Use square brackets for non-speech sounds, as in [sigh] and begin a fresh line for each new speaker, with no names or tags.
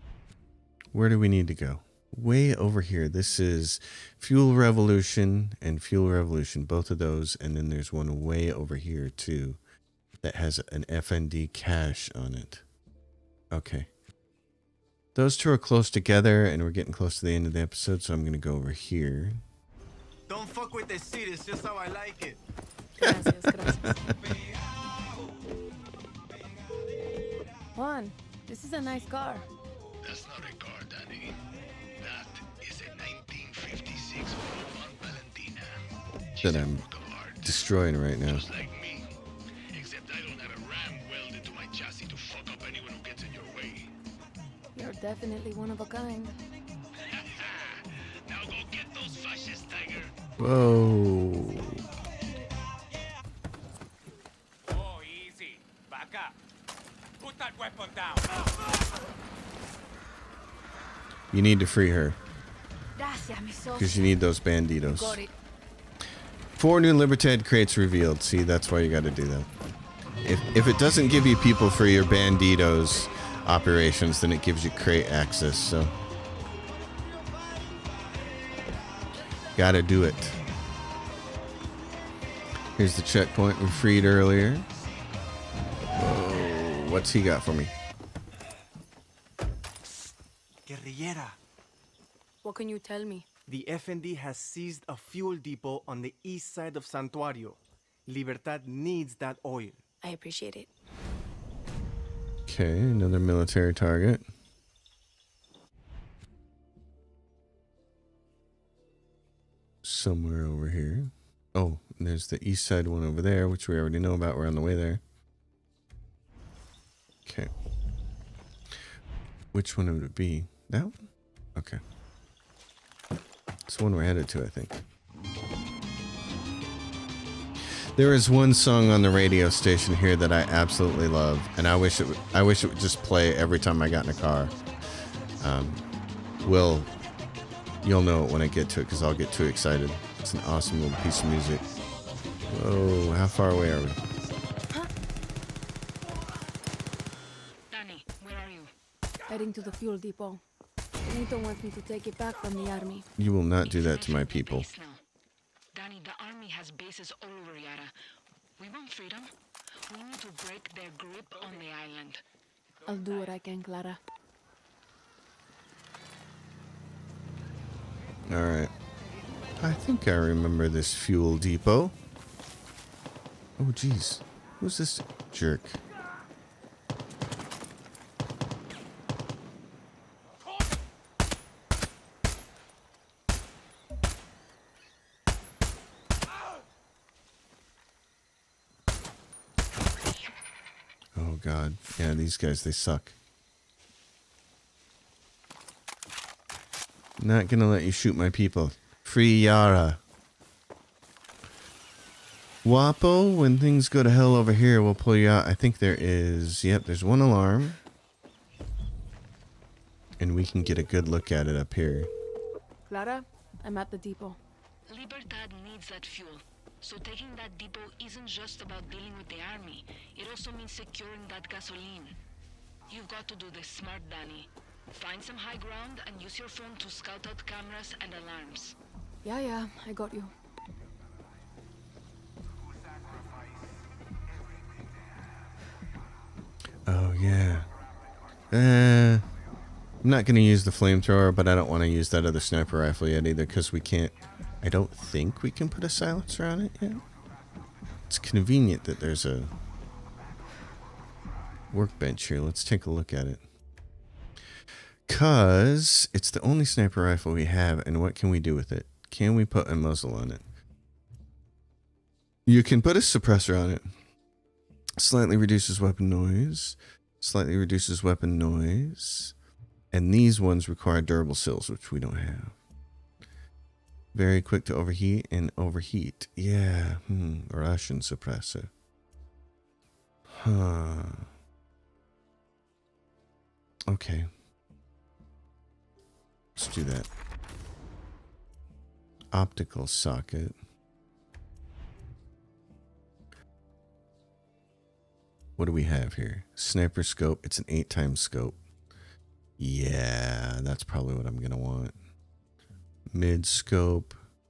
where do we need to go? Way over here. This is Fuel Revolution and Fuel Revolution, both of those. And then there's one way over here, too, that has an FND cache on it. Okay. Those two are close together, and we're getting close to the end of the episode, so I'm going to go over here.
Don't fuck with the seat, it's just how I like it.
Gracias, gracias. [laughs] Juan, this is a nice car.
That's not a car, Danny. That is a 1956 Beaumont Valentina. She's
That
a
I'm
art,
destroying right now.
just like me. Except I don't have a ram welded to my chassis to fuck up anyone who gets in your way.
You're definitely one of a kind. [laughs]
Now go get those fascists, Tiger.
Whoa.
That weapon down.
You need to free her
Gracias, mi socio.
because you need those banditos. Four new Libertad crates revealed. See, that's why you got to do that. If if it doesn't give you people for your banditos operations, then it gives you crate access. So, got to do it. Here's the checkpoint we freed earlier. Whoa, what's he got for me?
Guerrillera.
What can you tell me?
The FND has seized a fuel depot on the east side of Santuario. Libertad needs that oil.
I appreciate it.
Okay, another military target. Somewhere over here. Oh, there's the east side one over there, which we already know about. We're on the way there. Okay. Which one would it be? That one? Okay. It's the one we're headed to, I think. There is one song on the radio station here that I absolutely love, and I wish it. Would, I wish it would just play every time I got in a car. Um, Will, you'll know it when I get to it because I'll get too excited. It's an awesome little piece of music. Whoa, how far away are we?
Heading to the fuel depot. Benito wants me to take it back from the army.
You will not do that to my people.
Danny, the army has bases all over Yara. We want freedom. We need to break their grip on the island.
I'll do what I can, Clara.
All right. I think I remember this fuel depot. Oh, jeez. Who's this jerk? Oh, God. Yeah, these guys, they suck. Not gonna let you shoot my people. Free Yara. Guapo, when things go to hell over here, we'll pull you out. I think there is, yep, there's one alarm. And we can get a good look at it up here.
Clara, I'm at the depot.
Libertad needs that fuel. So taking that depot isn't just about dealing with the army. It also means securing that gasoline. You've got to do this smart, Danny. Find some high ground and use your phone to scout out cameras and alarms.
Yeah, yeah, I got you.
Oh, yeah. Uh, I'm not going to use the flamethrower, but I don't want to use that other sniper rifle yet either because we can't. I don't think we can put a silencer on it yet. It's convenient that there's a workbench here. Let's take a look at it. Because it's the only sniper rifle we have, and what can we do with it? Can we put a muzzle on it? You can put a suppressor on it. Slightly reduces weapon noise. Slightly reduces weapon noise. And these ones require durable sills, which we don't have. Very quick to overheat and overheat. Yeah. Hmm. Russian suppressor. Huh. Okay. Let's do that. Optical socket. What do we have here? Sniper scope. It's an eight times scope. Yeah, that's probably what I'm going to want. Mid scope.